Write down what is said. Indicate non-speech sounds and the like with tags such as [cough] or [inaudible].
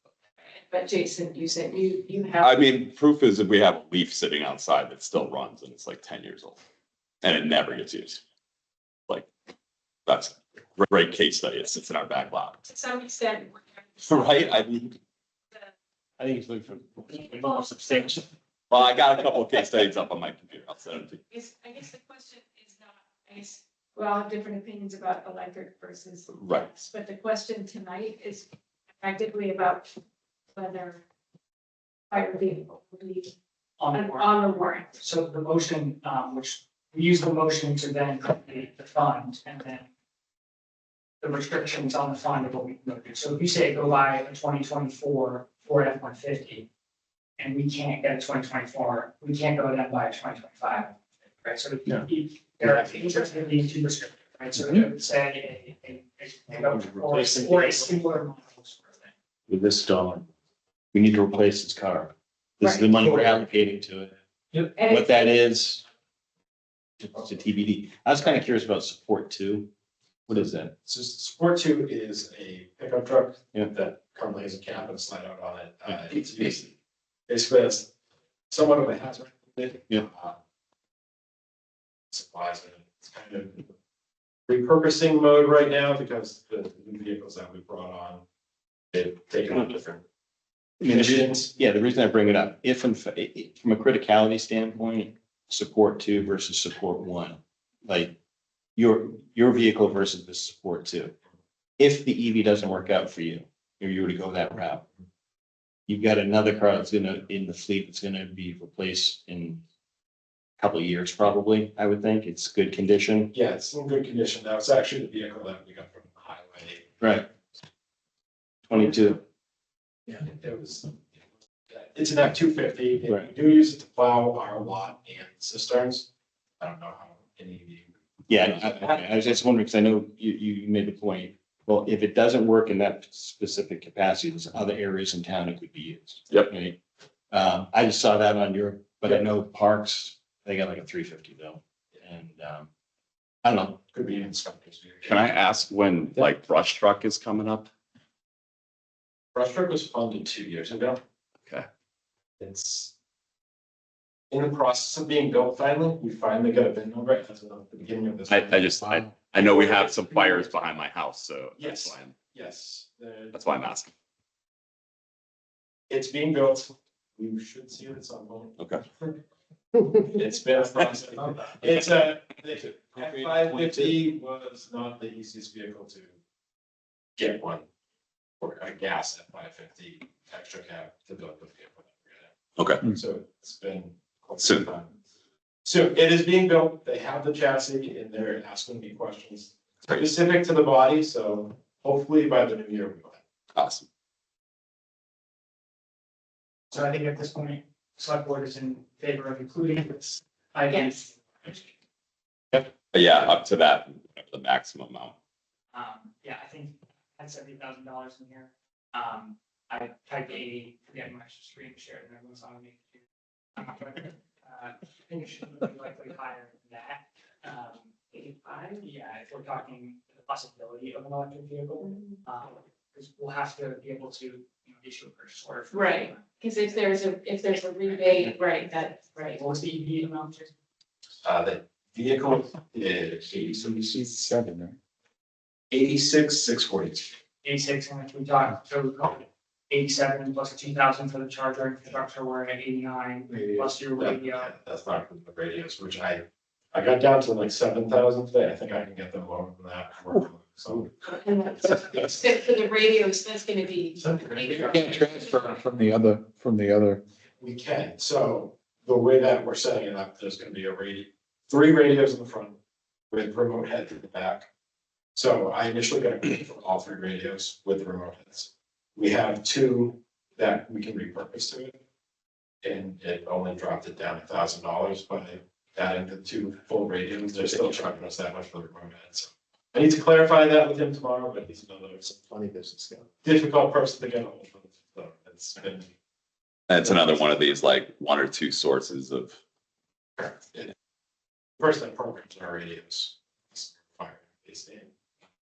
But Jason, you said you, you I have, mean, proof is if we have a leaf sitting outside that still runs and it's like ten years old and it never gets used. Like, that's a great case study. It sits in our back lot, to some extent, [laughs] right? I mean, I think it's looking for more substantial. well, I got a couple of case studies up on my computer. I'll send them to you. is, I guess the question is not, I guess, we all have different opinions about electric versus. Right. gas, But the question tonight is practically about whether fire vehicle will be On the on warrant. on the warrant. So the motion, um, which we use the motion to then create the fund and then the restrictions on the fund of what we can do. So if you say go buy a twenty twenty-four Ford F one fifty and we can't get a twenty twenty-four, we can't go then buy a twenty twenty-five, right? So if you- if there are things that are being too restrictive, right? So it would say a, a, a- a, or a or a similar model. sort of thing. with this dollar. We need to replace this car. This is the money we're allocating to it. And What it's- that is. It's a TBD. I was kind of curious about support too. What is that? So Sport Two is a pickup truck Yeah. that currently has a cab and a slide out on it. Uh, Yeah. it's used, basically, it's somewhat of a hazard. Yeah. Uh, Supplies, and it's kind of repurposing mode right now because the new vehicles that we brought on, they've taken on different I mean, the reason- missions. Yeah, the reason I bring it up, if in, fa- i- i- from a criticality standpoint, support two versus support one, like your, your vehicle versus the support two. If the EV doesn't work out for you, or you were to go that route, you've got another car that's gonna, in the fleet, that's gonna be replaced in a couple of years probably, I would think. It's good condition. Yeah, it's in good condition now. It's actually the vehicle that we got from the highway. Right. Twenty-two. Yeah, it was, it's an F two fifty, and we Right. do use it to plow our lot and cisterns. I don't know how any of you. Yeah, I- I, I was just wondering, because I know you, you made the point, well, if it doesn't work in that specific capacity, there's other areas in town it could be used. Yep. Right? Um, I just saw that on your, but I know parks, they got like a three fifty though, and, um, I don't know, Could be in Scotty's. Can I ask when like brush truck is coming up? Brush truck was funded two years ago. Okay. It's in the process of being built finally. We finally got a bin number at the beginning of this. I, I just, I, I know we have some fires behind my house, so that's Yes. why I'm, Yes, the- that's why I'm asking. it's being built. We should see it at some point. Okay. [laughs] It's been a process. It's a, the F five fifty was not the easiest vehicle to get one. Or a gas F five fifty extra cab to build the vehicle. Okay. Mm. So it's been. quite some Soon. time. So it is being built, they have the chassis and they're asking me questions Great. specific to the body, so hopefully by the new year we will. have. Awesome. So I think at this point, select board is in favor of including this. item. Yes. But yeah, up to that, the maximum amount. Um, yeah, I think I had seventy thousand dollars in here. Um, I typed a, forget my screen share and everyone's on me. Uh, I think it should be likely higher than that. Um, Eighty-five? yeah, if we're talking the possibility of an electric vehicle, um, because we'll have to be able to, you know, issue a purchase order. for- Right. Because if there's a, if there's a rebate, right, that's right. What was the EV amount? Uh, the vehicle is eighty-six, seven, right? eighty-six, six forty-two. eighty-six, and if we talk, so we call it eighty-seven plus two thousand for the charger infrastructure, we're at eighty-nine, Maybe plus your that- radio. yeah, That's not from the radios, which I, I got down to like seven thousand today, I think I can get them lower than that. So. And that's- except for the radios, that's gonna be, Can't transfer from the other, from the other. We can, so the way that we're setting it up, there's gonna be a radio, three radios in the front with remote head to the back. So I initially got a quote for all three radios with the remote heads. We have two that we can repurpose to it. And it only dropped it down a thousand dollars by adding the two full radios, they're still charging us that much for the remote heads. I need to clarify that with him tomorrow, but he's another Funny business. difficult person to get hold of, so it's been. And it's another one of these like one or two sources of First, that programs our radios. Fire, they stay.